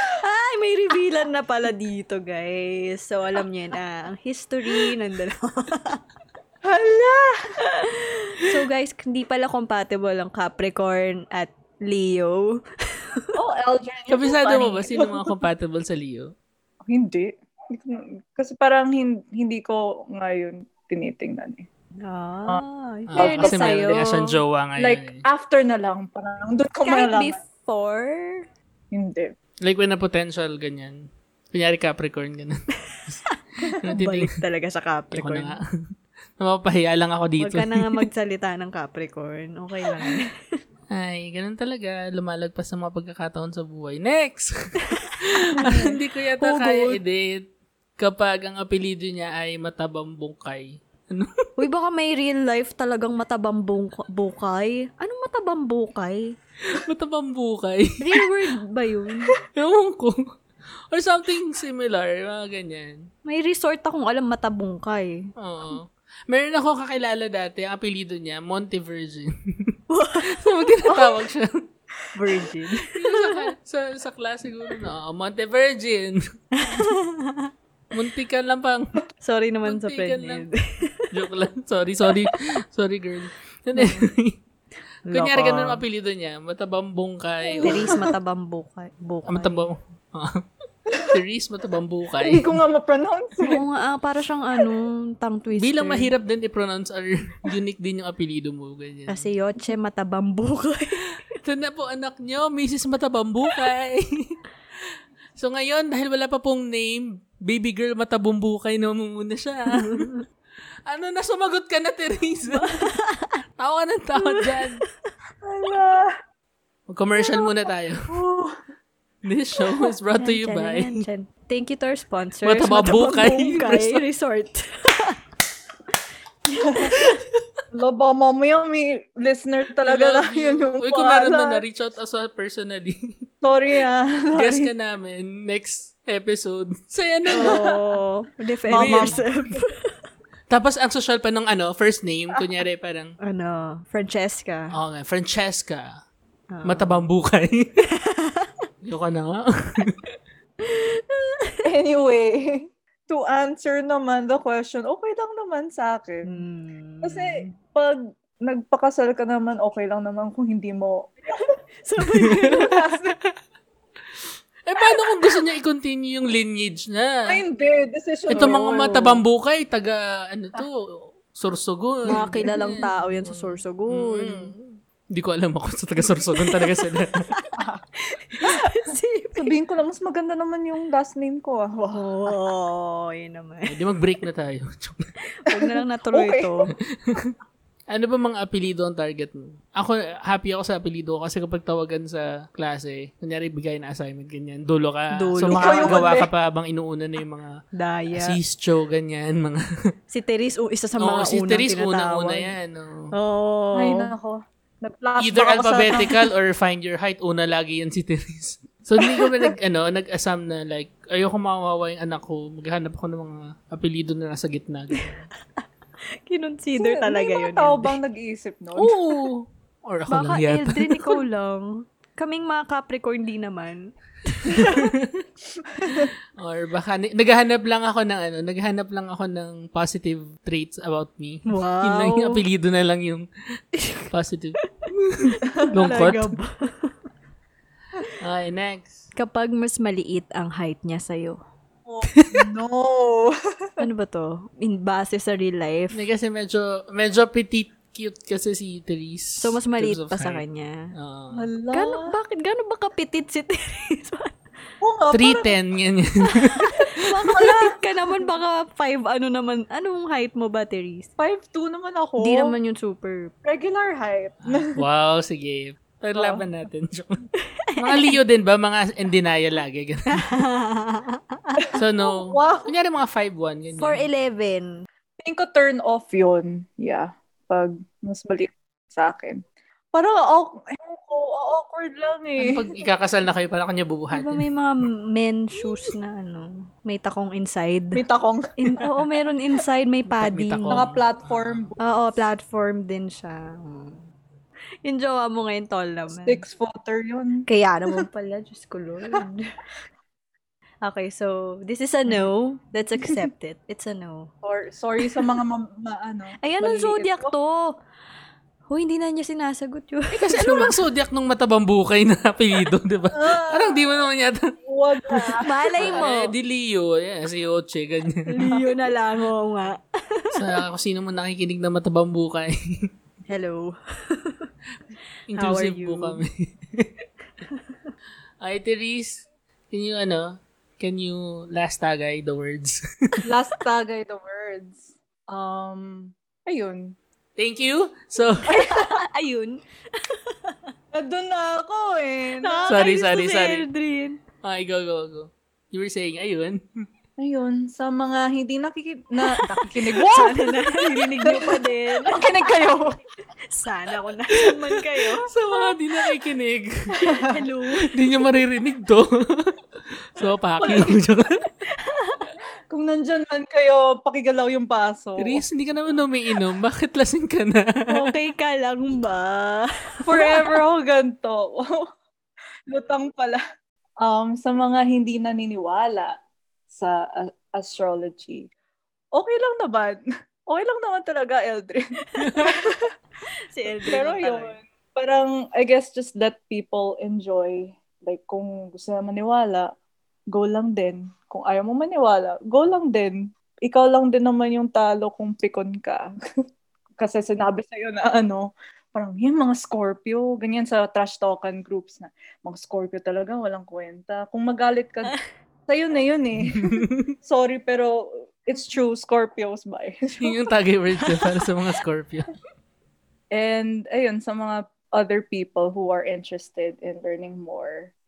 Ay, may revealan na pala dito, guys. So, alam niyo yun, ah, ang history ng dalawa. Hala! so, guys, hindi pala compatible ang Capricorn at Leo. Oh, Eldrin. you're Kabisado funny. mo ba sino mga compatible sa Leo? Hindi. Hindi ko- Kasi parang hin- hindi ko ngayon tinitingnan eh. Ah, Ah, fair na kasi may sa'yo. relasyon jowa ngayon. Like, eh. after na lang. Parang doon ko Kahit malalaman. before, Hindi. Like when na potential, ganyan. Kunyari Capricorn, ganun. Ano, titingin balik talaga sa ko na nga. Capricorn. Napapahiya lang ako Huwag dito. ka na nga magsalita ng Capricorn. Okay lang. Ay, ganun talaga. Lumalagpas ang mga pagkakataon sa buhay. Next! Ah, Hindi ko yata Hugot. kaya i-date kapag ang apelido niya ay matabang bungkay. Ano? Uy, baka may real life talagang matabang bung- bukay. Anong matabang bukay? matabang bukay. Real word ba yun? Ewan ko. Or something similar. Mga ganyan. May resort akong alam matabungkay. Oo. Meron ako kakilala dati, ang apelido niya, Monte Virgin. so, mag tinatawag siya. Virgin. "Ah, sa, sa, sa class siguro na, "Oh, Monte Virgin. Muntikan lang pang. Sorry naman sa Muntikan friend lang. Ed. Joke lang. Sorry, sorry. sorry, girl. Then, anyway, kunyari, Loko. ganun ang apelido niya. Matabambong kay. Therese, matabang bukay. bukay. Ah, matabang. Therese, matabang Hindi bukay. ko nga ma-pronounce. Oo nga, ah, para siyang ano, tongue twister. Bilang mahirap din i-pronounce or unique din yung apelido mo. Ganyan. Kasi Yoche, matabang bukay. Ito na po anak nyo, Mrs. Matabambukay. so ngayon, dahil wala pa pong name, baby girl Matabumbukay na muna siya. ano na, sumagot ka na, Teresa. tawa ng tawa dyan. Ala. Mag-commercial muna tayo. Oh. This show is brought to you Yan, by... yan, yan. Thank you to our sponsors. Matababukay Matababukay Resort. Laba, mamaya may listener talaga na yun yung Uy, kung meron pangalan. na, na-reach out us personally. Sorry ah. Guess ka namin next episode. ano? Saya na Oh, defend Mama. yourself. Tapos ang social pa ng ano, first name, kunyari parang, ano, Francesca. oh nga, Francesca. Ah. Matabambukay. Yoko na nga. Anyway, to answer naman the question, okay lang naman sa akin. Hmm. Kasi pag nagpakasal ka naman, okay lang naman kung hindi mo... Sabay- eh, paano kung gusto niya i-continue yung lineage na? Ay, hindi. Decision Ito mga yun. matabambukay, taga, ano to, Sorsogon. mga kilalang tao yan sa Sorsogon. Mm. Hindi ko alam ako sa taga Sorsogon talaga sila. Sabihin ko lang, mas maganda naman yung last name ko. Ah. Wow. Oo, oh, yun naman. Hindi, mag-break na tayo. Huwag na lang natuloy Okay. ito. ano ba mga apelido ang target mo? Ako, happy ako sa apelido ko kasi kapag tawagan sa klase, kunyari bigay na assignment, ganyan, dulo ka. Dulo. So, Ikaw yung makakagawa huli. ka pa habang inuuna na yung mga Daya. Si, sisto, ganyan, mga Therese, oh, isa sa mga Oo, si unang Therese, tinatawag. Oh, unang-una yan. oo. Oo. Ay, nako. Nag-flashback Either ako sa- alphabetical or find your height, una lagi yan si Therese. So, hindi ko ba nag, ano, nag-assume na like, ayoko makawawa yung anak ko, maghanap ako ng mga apelido na nasa gitna. Kinonsider talaga May yun. mga tao Eldrin. bang nag-iisip nun? Oo! Or ako Baka lang yata. Eldrin, ikaw lang. Kaming mga Capricorn, di naman. Or baka, ni- naghahanap lang ako ng ano, naghahanap lang ako ng positive traits about me. Wow. Yun lang yung apelido na lang yung positive. Lungkot. ba? Okay, next. Kapag mas maliit ang height niya sa'yo. Oh, no. Ano ba to? In base sa real life. Hindi kasi medyo, medyo petite cute kasi si Therese. So, mas in terms maliit of pa sa height. kanya. Oo. Hala. Gano, bakit? Gano ba kapitit si Therese? Oo nga, Oh, parang- 310, yan yan. baka pitit ka naman, baka five ano naman. Anong height mo ba, Therese? 5'2 naman ako. Di naman yung super. Regular height. wow, sige. Pero Oh. laban natin. Joke. mga Leo din ba? Mga in denial lagi. Ganun. so, Oh. no. Wow. Kunyari mga 5'1. Ganyan. Ano 4'11. Tingin ko turn off yun. Yeah. Pag mas maliit sa akin. Parang awk- ewan ko, awkward lang eh. Ano pag ikakasal na kayo, parang kanya Di ba bubuhatin. may mga men shoes na ano? May takong inside. May takong In, oo, meron inside, may padding. takong. mga platform Oo, platform din siya. Yung jowa mo ngayon, tall naman. six footer yun. Kaya naman pala, Diyos ko Lord. okay, so this is a no. Let's accept it. It's a no. Or, sorry sa mga ma- ma- ano. Ayan ang maliliit zodiac ko. to. Hoy, hindi na niya sinasagot yun. Kasi ano bang zodiac nung matabambukay na apelido, di ba? Ah, Parang di mo naman yata. Huwag na. Malay mo. Eh, di Leo. Yeah, si Oche, ganyan. Leo na lang, oo nga. Sa kung sino mo nakikinig na matabambukay. Hello. Inclusive How are po you? kami. Ay, Therese, can you, ano, can you last tagay the words? Last ah, tagay the words. Um, ayun. Thank you. So, Ayun. Nandun na ako eh. Sorry, Nakakainis sorry, to si sorry. Eldrin. ay, go, go, go. You were saying, ayun. Ayun, sa mga hindi nakikip na nakikinig. Sana na narinig niyo pa din. Nakikinig kayo. Sana kung nasan man kayo. Sa mga di nakikinig, Hello. di nyo maririnig to. so, pack you. Kung nandyan man kayo, pakigalaw yung paso. Therese, hindi ka naman umiinom. Bakit lasing ka na? Okay ka lang ba? Forever ako ganito. uh, Lutang pala. Um, sa mga hindi naniniwala sa ah, astrology. Okay lang naman. Okay lang naman talaga, Eldrin. Si Eldrin ang Pero yun, taray. parang I guess just let people enjoy. Like kung gusto na maniwala, go lang din. Kung ayaw mo maniwala, go lang din. Ikaw lang din naman yung talo kung pikon ka. Kasi sinabi sa'yo na ano, parang yan mga Scorpio, ganyan sa trash talkan groups na mga Scorpio talaga, walang kwenta. Kung magalit ka, sa'yo na yun eh. Sorry pero it's true, Scorpios bye. Yun yung tagay word ko para sa mga Scorpio. And ayun, sa mga other people who are interested in learning more